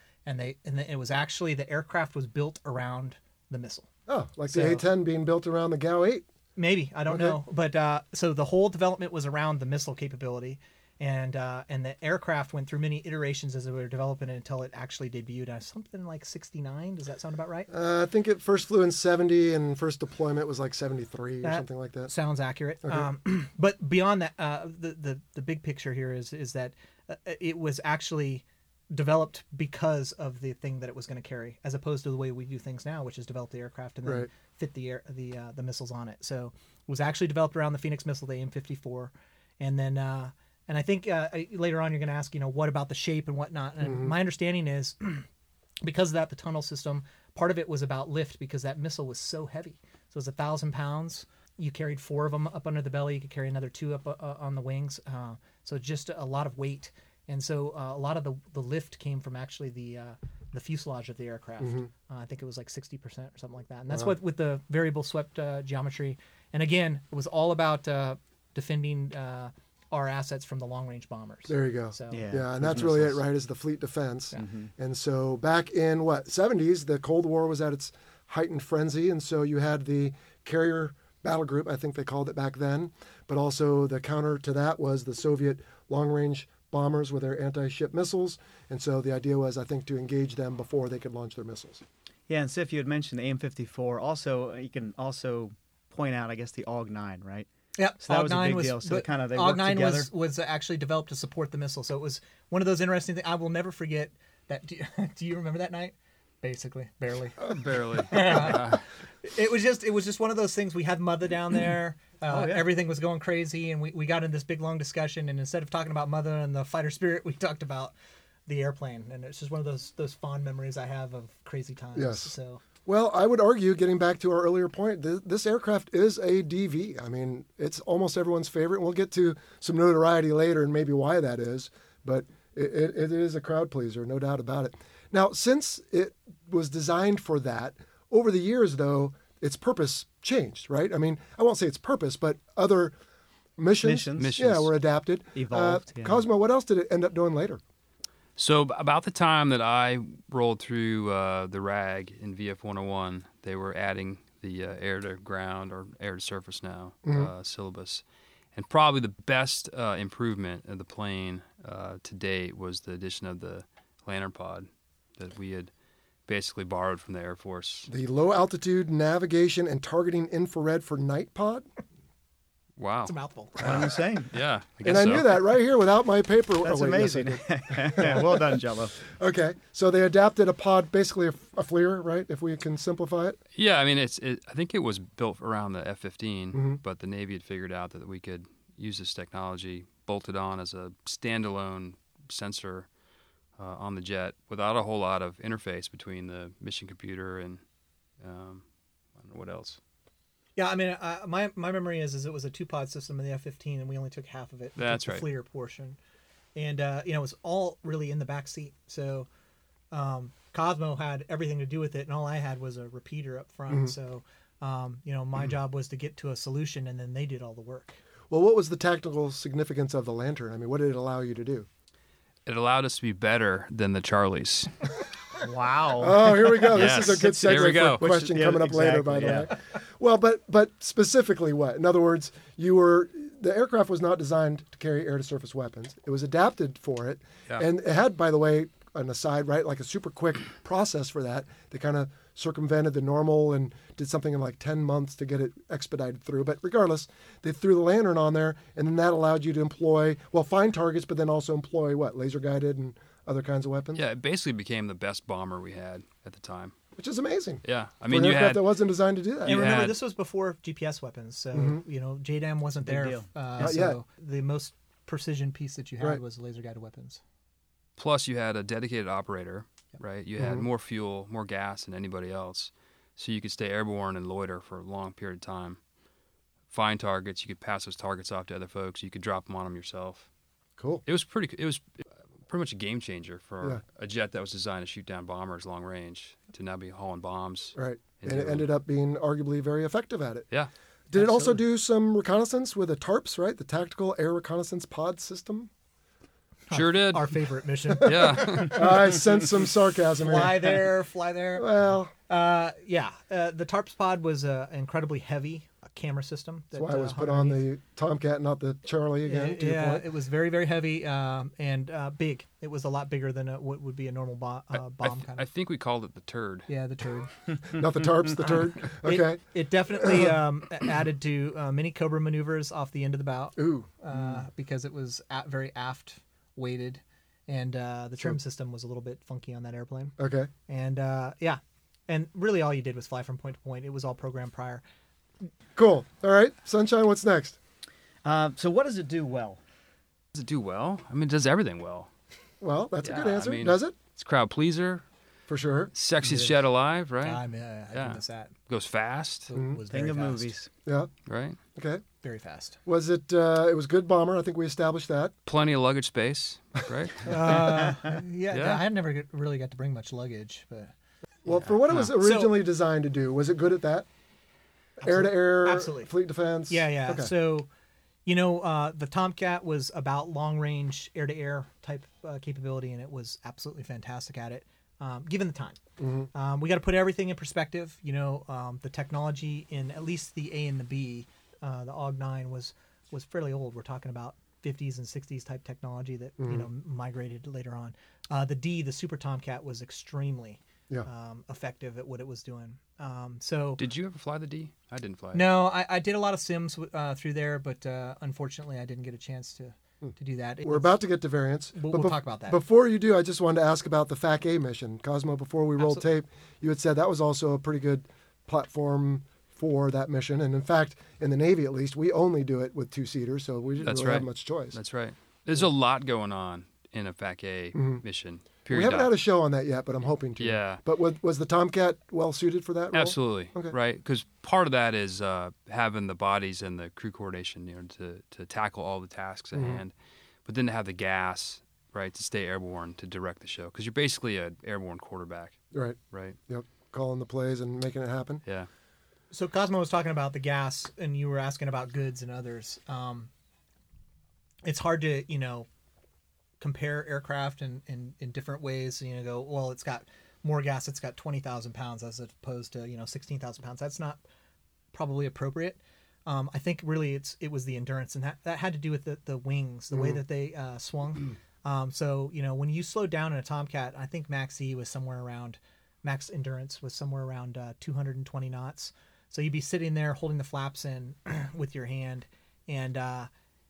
and they and the, it was actually the aircraft was built around the missile. Oh, like So- the A10 being built around the Gao 8. Maybe I don't Okay. know, but uh, so the whole development was around the missile capability, and uh, and the aircraft went through many iterations as they were developing it until it actually debuted as something like 69. Does that sound about right? Uh, I think it first flew in 70 and first deployment was like 73 or That- something like that. Sounds accurate. Um, but beyond that, uh, the, the the big picture here is is that uh, it was actually developed because of the thing that it was going to carry, as opposed to the way we do things now, which is develop the aircraft and then Right. fit the air the uh, the missiles on it. So it was actually developed around the Phoenix missile, the AIM-54, and then. Uh, and I think uh, I- later on you're going to ask, you know, what about the shape and whatnot. And Mm-hmm. my understanding is because of that, the tunnel system, part of it was about lift because that missile was so heavy. So it was a thousand pounds. You carried four of them up under the belly. You could carry another two up uh, uh, on the wings. Uh, so just a lot of weight. And so uh, a lot of the, the lift came from actually the uh, the fuselage of the aircraft. Uh, I think it was like 60% or something like that. And that's what with the variable swept uh, geometry. And again, it was all about uh, defending uh, our assets from the long range bombers. There you go. So, Yeah. Yeah, and those that's really it, missiles. right? Is the fleet defense. And so back in what, 70s, the Cold War was at its heightened frenzy. And so you had the carrier battle group, I think they called it back then. But also the counter to that was the Soviet long range bombers with their anti ship missiles. And so the idea was, I think, to engage them before they could launch their missiles. Yeah, and Sif, you had mentioned the AM54. Also, you can also point out, I guess, the AUG-9, right? Yep. So that was a AUG-9 big deal. So but kinda they worked AUG-9 was together. was actually developed to support the missile. So it was one of those interesting things. I will never forget that. Do you, do you remember that night? Basically, barely. Barely. It was just it was just one of those things. We had mother down there. Uh, Oh, yeah. Everything was going crazy, and we, we got in this big long discussion. And instead of talking about mother and the fighter spirit, we talked about the airplane. And it's just one of those those fond memories I have of crazy times. Yes. So Well, I would argue, getting back to our earlier point, th- this aircraft is a DV. I mean, it's almost everyone's favorite. And we'll get to some notoriety later and maybe why that is, but it, it, it is a crowd pleaser, no doubt about it. Now, since it was designed for that, over the years, though, its purpose changed, right? I mean, I won't say its purpose, but other missions, Missions. yeah, Missions. were adapted. Uh, Evolved, yeah. Cosmo, what else did it end up doing later? So b- about the time that I rolled through uh, the rag in VF 101, they were adding the uh, air to ground or air to surface now Mm-hmm. uh, syllabus, and probably the best uh, improvement of the plane uh, to date was the addition of the lantern pod that we had basically borrowed from the Air Force. The low altitude navigation and targeting infrared for night pod. Wow. it's a mouthful. What am I saying? Yeah, I guess And I so. knew that right here without my paper. Oh, That's wait, yes, I amazing. did. well done, Jello. okay, so they adapted a pod, basically a, a FLIR, right? If we can simplify it. Yeah, I mean, it's. It, I think it was built around the F-15, Mm-hmm. but the Navy had figured out that we could use this technology bolted on as a standalone sensor uh, on the jet without a whole lot of interface between the mission computer and um, I don't know what else. Yeah, I mean, uh, my my memory is is it was a two pod system in the F fifteen, and we only took half of it. We That's took the right. Fleer portion, and uh, you know it was all really in the back seat. So um, Cosmo had everything to do with it, and all I had was a repeater up front. Mm-hmm. So um, you know my job was to get to a solution, and then they did all the work. Well, what was the tactical significance of the lantern? I mean, what did it allow you to do? It allowed us to be better than the Charlies. Wow. Oh, here we go. Yes. This is a good Here we segue go. for a question Which- yeah, coming up later, exactly, by the yeah. way. Well, but but specifically what? In other words, you were the aircraft was not designed to carry air to surface weapons. It was adapted for it, Yeah. and it had, by the way, an aside, right, like a super quick process for that. They kind of circumvented the normal and did something in like 10 months to get it expedited through. But regardless, they threw the lantern on there, and then that allowed you to employ, well, find targets, but then also employ what? Laser guided and other kinds of weapons? Yeah, it basically became the best bomber we had at the time. Which is amazing. Yeah, I mean, for an you aircraft had that wasn't designed to do that. you And remember, had- this was before GPS weapons, so you know JDAM wasn't Big there. deal. Uh, Mm-hmm. Not so yet. the most precision piece that you had Right. was laser guided weapons. plus you had a dedicated operator, right? You had more fuel, more gas than anybody else, so you could stay airborne and loiter for a long period of time. Find targets, you could pass those targets off to other folks. You could drop them on them yourself. Cool. It was pretty. It was pretty much a game changer for Yeah. a jet that was designed to shoot down bombers long range to now be hauling bombs. Right. And And it do- ended up being arguably very effective at it. Yeah, Did it also do some reconnaissance with the TARPs, right? The Tactical Air Reconnaissance Pod System? sure did. Our favorite mission. yeah, I sense some sarcasm fly here. there, fly there. Well, Uh, yeah, uh, the tarps pod was an incredibly heavy uh, camera system. That, that's why I uh, was hung put on underneath. the Tomcat, not the Charlie again. It- to your yeah, point. it was very, very heavy um, and uh, big. It was a lot bigger than a, what would be a normal bo- uh, bomb I, th- kind I of. think we called it the turd. yeah, the turd. Not the tarps, the turd. It- Okay. It, definitely um, added to uh, many Cobra maneuvers off the end of the bow Ooh. uh, because it was a very aft weighted, and uh, the trim system was a little bit funky on that airplane. Okay. And uh, yeah, and really all you did was fly from point to point. It was all programmed prior. Cool. All right. Sunshine, what's next? Uh, so what does it do well? Does it do well? I mean, it does everything well. Well, that's a Yeah, good I answer. mean- Does it? It's a crowd pleaser, For sure. sexiest jet alive, right? uh, I mean, I, I Yeah. didn't miss that. Goes fast, So it was Thing very of fast. movies. Yeah. right? Okay. Very fast. Was it? Uh, it was good bomber. I think we established that. plenty of luggage space, right? Uh, yeah, Yeah. I never get, really got to bring much luggage, but Well, for what it was Yeah. So- originally designed to do, was it good at that? Air to air, Absolutely. fleet defense. yeah, yeah. Okay. So, you know, uh, the Tomcat was about long range air to air type uh, capability, and it was absolutely fantastic at it, um, given the time. Mm-hmm. Um, we got to put everything in perspective. You know, um, the technology in at least the A and the B, uh, the OG nine was was fairly old. We're talking about 50s and 60s type technology that Mm-hmm. you know migrated later on. Uh, the D, the Super Tomcat, was extremely Yeah. um, effective at what it was doing. Um, so Did you ever fly the D? I didn't fly. it. no, I, I did a lot of sims w- uh, through there, but uh, unfortunately, I didn't get a chance to to do that. Hmm. We're about to get to variants. We'll- but we'll bef- talk about that. Before you do, I just wanted to ask about the FAC A mission. Cosmo, before we rolled Absolutely. tape, you had said that was also a pretty good platform for that mission. And in fact, in the Navy at least, we only do it with two seaters, so we didn't That's really have right. much choice. That's right. There's a lot going on in a FAC A mission. Mm-hmm. Period. we haven't dot. had a show on that yet, but I'm hoping to. Yeah. But was, was the Tomcat well suited for that role? Absolutely. Okay. Right? Because part of that is uh, having the bodies and the crew coordination you know, to, to tackle all the tasks Mm-hmm. at hand, but then to have the gas, right, to stay airborne, to direct the show. Because you're basically an airborne quarterback, Right. right? Yep. Calling the plays and making it happen. Yeah. So Cosmo was talking about the gas, and you were asking about goods and others. Um, it's hard to you know compare aircraft in, in, in different ways. You know, go well, it's got more gas. It's got twenty thousand pounds as opposed to you know sixteen thousand pounds. That's not probably appropriate. Um, I think really it's it was the endurance, and that, that had to do with the, the wings, the Mm-hmm. way that they uh, swung. Um, so you know when you slow down in a Tomcat, I think max E was somewhere around max endurance was somewhere around uh, 220 knots. So you'd be sitting there holding the flaps in with your hand, and uh,